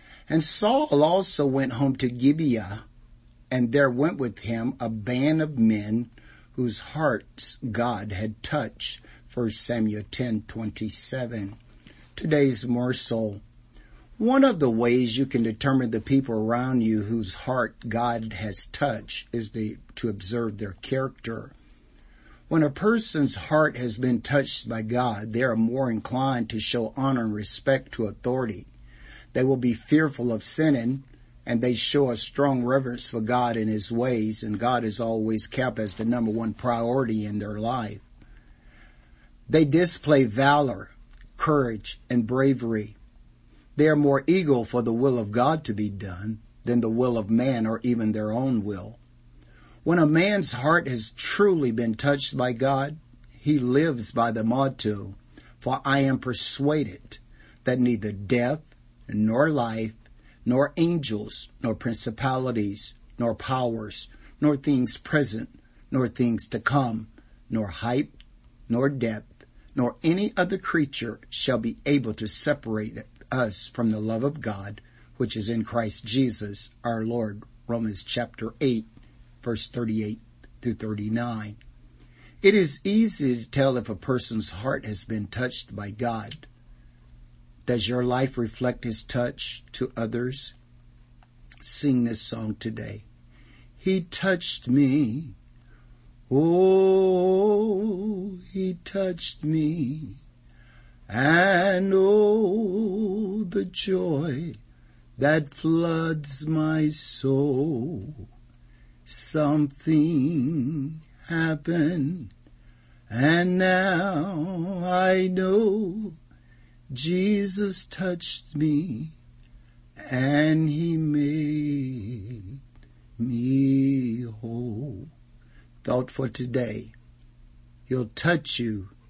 And Saul also went home to Gibeah, and there went with him a band of men whose hearts God had touched. 1 Samuel 10:27. Today's morsel. One of the ways you can determine the people around you whose heart God has touched is to observe their character. When a person's heart has been touched by God, they are more inclined to show honor and respect to authority. They will be fearful of sinning and they show a strong reverence for God and His ways and God is always kept as the number one priority in their life. They display valor, courage, and bravery. They are more eager for the will of God to be done than the will of man or even their own will. When a man's heart has truly been touched by God, he lives by the motto, for I am persuaded that neither death, nor life, nor angels, nor principalities, nor powers, nor things present, nor things to come, nor height, nor depth, nor any other creature shall be able to separate us from the love of God, which is in Christ Jesus our Lord. Romans chapter 8 verse 38 through 39. It is easy to tell if a person's heart has been touched by God. Does your life reflect His touch to others? Sing this song today. He touched me. Oh, He touched me. And oh, the joy that floods my soul something happened and now I know Jesus touched me and he made me whole. Thought for today. He'll touch you